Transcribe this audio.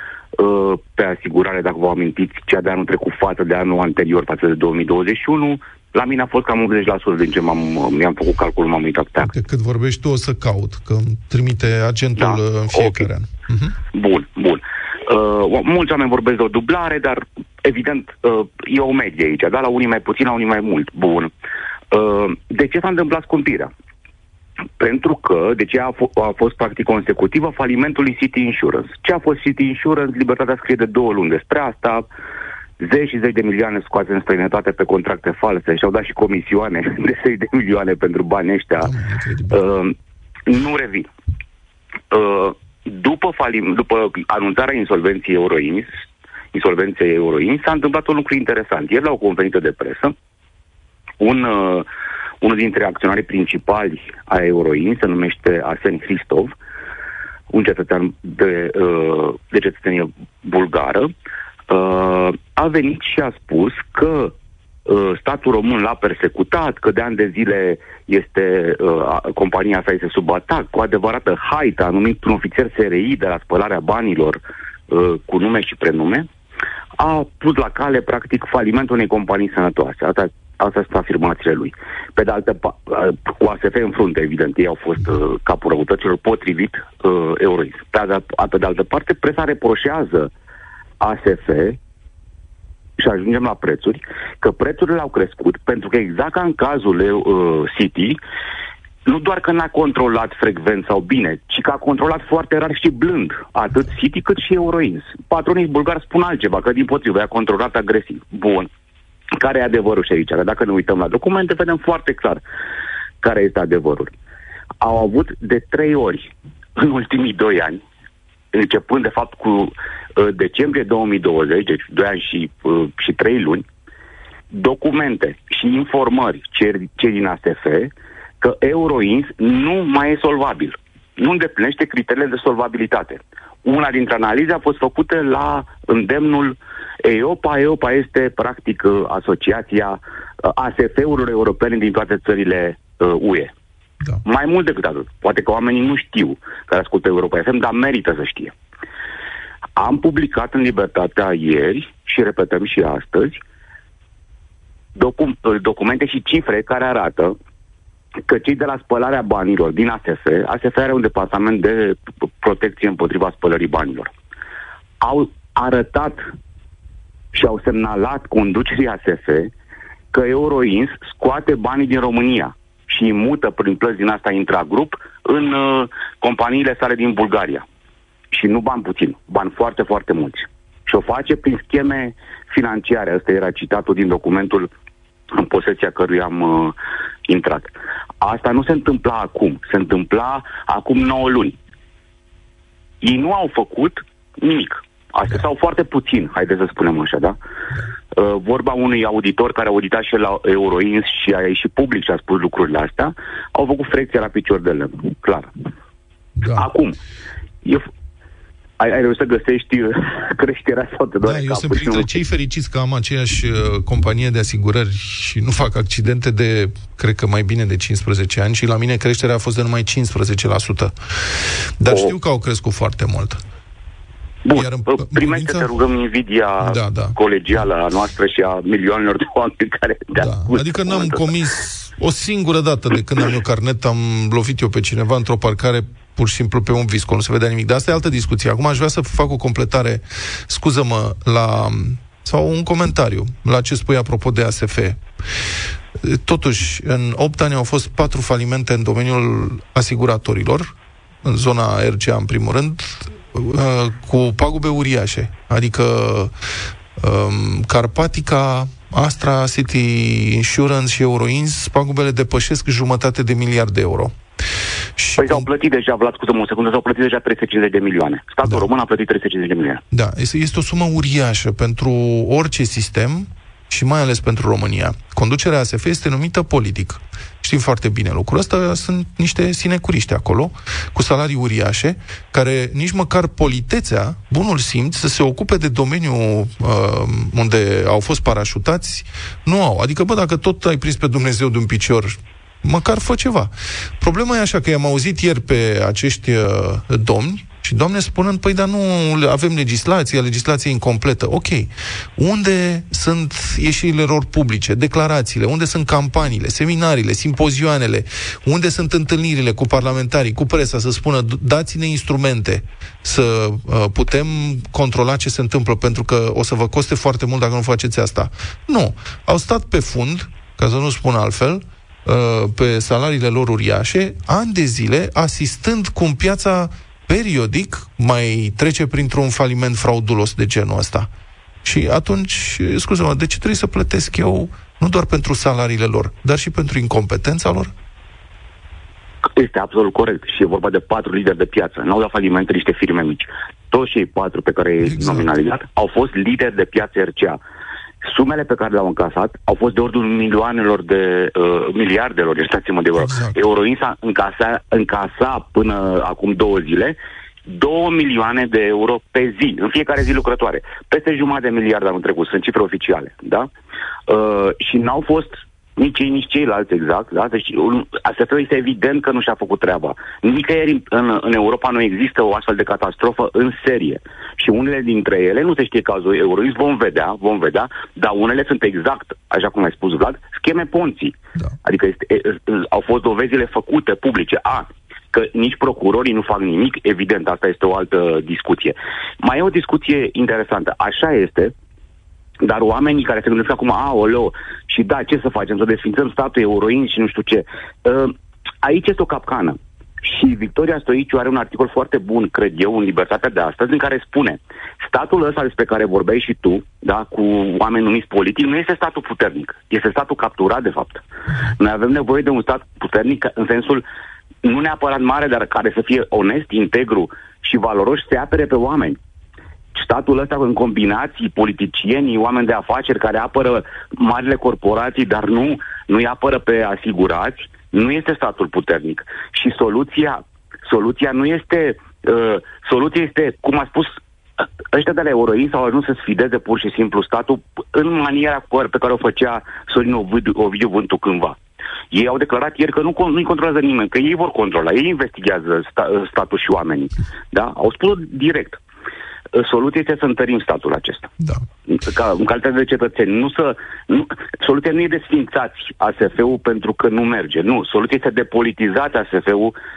uh, pe asigurare, dacă vă amintiți, cea de anul trecut față de anul anterior, față de 2021, la mine a fost cam 80% din ce m-am, mi-am făcut calculul, m-am uitat pe act. Cât vorbești tu, o să caut, că îmi trimite agentul da, în fiecare okay. an. Uh-huh. Bun, bun. Uh, mulți oameni vorbesc de o dublare, dar evident uh, e o medie aici, da? La unii mai puțin, la unii mai mult. Bun. Uh, de ce s-a întâmplat scumpirea? Pentru că, de ce a, f- a fost practic consecutivă falimentul City Insurance. Ce a fost City Insurance? Libertatea scrie de două luni despre asta, zeci și zeci de milioane scoase în străinătate pe contracte false și au dat și comisioane de zeci de milioane pentru banii ăștia. Uh, nu revin. Uh, după, falim, după anunțarea insolvenției Euroins, insolvenței Euroins, s-a întâmplat un lucru interesant. Ieri la o conferință de presă, un, uh, unul dintre acționarii principali a Euroins, se numește Arsen Hristov, un cetățean de, uh, de cetățenie bulgară, uh, a venit și a spus că Uh, statul român l-a persecutat, că de ani de zile este uh, compania sa este sub atac, cu adevărată haită, a numit un ofițer SRI de la spălarea banilor uh, cu nume și prenume, a pus la cale, practic, falimentul unei companii sănătoase. Asta, asta sunt afirmațiile lui. Pe de altă parte, uh, cu ASF în frunte, evident, ei au fost uh, capul răutăților potrivit uh, Eurois. Pe de, pe de altă parte, presa reproșează ASF și ajungem la prețuri, că prețurile au crescut pentru că exact ca în cazul uh, City, nu doar că n-a controlat frecvența sau bine, ci că a controlat foarte rar și blând, atât City cât și Euroins. Patronii bulgari spun altceva, că din potrivă a controlat agresiv. Bun. Care e adevărul și aici? Dacă ne uităm la documente, vedem foarte clar care este adevărul. Au avut de trei ori în ultimii doi ani, începând de fapt cu decembrie 2020, deci 2 ani și, uh, și 3 luni, documente și informări cer, cer din ASF că Euroins nu mai e solvabil. Nu îndeplinește criteriile de solvabilitate. Una dintre analize a fost făcută la îndemnul EOPA. EOPA este, practic, uh, asociația uh, ASF-urilor europene din toate țările uh, UE. Da. Mai mult decât atât. Poate că oamenii nu știu care ascultă Europa FM, dar merită să știe. Am publicat în Libertatea ieri și repetăm și astăzi docu- documente și cifre care arată că cei de la spălarea banilor din ASF, ASF are un departament de protecție împotriva spălării banilor, au arătat și au semnalat conducerii ASF că Euroins scoate banii din România și îi mută prin plăți din asta intragrup în uh, companiile sale din Bulgaria. Și nu bani puțin, bani foarte, foarte mulți. Și o face prin scheme financiare. Asta era citatul din documentul în posesia căruia am uh, intrat. Asta nu se întâmpla acum, se întâmpla acum 9 luni. Ei nu au făcut nimic. Astea sau foarte puțin, haideți să spunem așa, da? Uh, vorba unui auditor care a auditat și la Euroins și a ieșit public și a spus lucrurile astea, au făcut frecția la picior de lemn, clar. Da. Acum, e, ai, ai reușit să găsești uh, creșterea sau te Da, eu sunt printre cei fericiți că am aceeași uh, companie de asigurări și nu fac accidente de, cred că mai bine de 15 ani și la mine creșterea a fost de numai 15%. Dar oh. știu că au crescut foarte mult. Bun, Iar în, primește, privința... te rugăm, invidia da, da. colegială a noastră și a milioanelor de oameni care te da. Adică n-am comis o singură dată de când am eu carnet, am lovit eu pe cineva într-o parcare pur și simplu pe un visco, nu se vedea nimic. Dar asta e altă discuție. Acum aș vrea să fac o completare, scuză-mă, la sau un comentariu la ce spui apropo de ASF. Totuși, în 8 ani au fost patru falimente în domeniul asiguratorilor, în zona RCA în primul rând, uh, cu pagube uriașe. Adică um, Carpatica, Astra, City Insurance și Euroins, pagubele depășesc jumătate de miliard de euro. Și păi s-au plătit deja, Vlad, scuză-mă o secundă, s-au plătit deja 350 de milioane. Statul da. român a plătit 350 de milioane. Da, este, este o sumă uriașă pentru orice sistem și mai ales pentru România. Conducerea ASF este numită politic. Știm foarte bine lucrul ăsta, sunt niște sinecuriști acolo, cu salarii uriașe, care nici măcar politețea, bunul simț, să se ocupe de domeniul uh, unde au fost parașutați, nu au. Adică, bă, dacă tot ai prins pe Dumnezeu de un picior măcar fă ceva. Problema e așa că i-am auzit ieri pe acești uh, domni și doamne spunând, păi dar nu avem legislație, legislație incompletă. Ok. Unde sunt ieșirile lor publice, declarațiile, unde sunt campaniile, seminariile, simpozioanele, unde sunt întâlnirile cu parlamentarii, cu presa, să spună, dați-ne instrumente să uh, putem controla ce se întâmplă, pentru că o să vă coste foarte mult dacă nu faceți asta. Nu. Au stat pe fund, ca să nu spun altfel, Uh, pe salariile lor uriașe, ani de zile, asistând cum piața periodic mai trece printr-un faliment fraudulos de genul ăsta. Și atunci, scuze-mă, de ce trebuie să plătesc eu nu doar pentru salariile lor, dar și pentru incompetența lor? Este absolut corect. Și e vorba de patru lideri de piață. Nu au dat faliment niște firme mici. Toți cei patru pe care exact. i nominalizat au fost lideri de piață RCA. Sumele pe care le-au încasat au fost de ordinul milioanelor de uh, miliardelor, iertați-mă de euro. Exact. Euroinsa încasa, încasa până acum două zile 2 milioane de euro pe zi, în fiecare zi lucrătoare. Peste jumătate de miliard anul trecut, sunt cifre oficiale, da? Uh, și n-au fost nici ei, nici ceilalți, exact. Da? Deci, asta este evident că nu și-a făcut treaba. Nicăieri în, în Europa nu există o astfel de catastrofă în serie. Și unele dintre ele, nu se știe cazul Eurois, vom vedea, vom vedea, dar unele sunt exact, așa cum ai spus, Vlad, scheme ponții. Da. Adică este, au fost dovezile făcute publice. A, că nici procurorii nu fac nimic, evident, asta este o altă discuție. Mai e o discuție interesantă. Așa este, dar oamenii care se gândesc acum, aoleo, și da, ce să facem? Să desfințăm statul euroin și nu știu ce. Uh, aici este o capcană. Și Victoria Stoiciu are un articol foarte bun, cred eu, în Libertatea de astăzi, în care spune statul ăsta despre care vorbeai și tu, da, cu oameni numiți politici, nu este statul puternic. Este statul capturat, de fapt. Noi avem nevoie de un stat puternic în sensul nu neapărat mare, dar care să fie onest, integru și valoros, să apere pe oameni statul ăsta în combinații, politicienii, oameni de afaceri care apără marile corporații, dar nu, nu îi apără pe asigurați, nu este statul puternic. Și soluția, soluția nu este Uh, soluția este, cum a spus, ăștia de la Euroi s-au ajuns să sfideze pur și simplu statul în maniera pe care o făcea Sorin Ovidiu, Ovidiu Vântu cândva. Ei au declarat ieri că nu, nu controlează nimeni, că ei vor controla, ei investigează sta, statul și oamenii. Da? Au spus direct soluția este să întărim statul acesta. Da. Ca, în calitate de cetățeni. Nu să, nu, soluția nu e de sfințați ASF-ul pentru că nu merge. Nu. Soluția este de politizați ASF-ul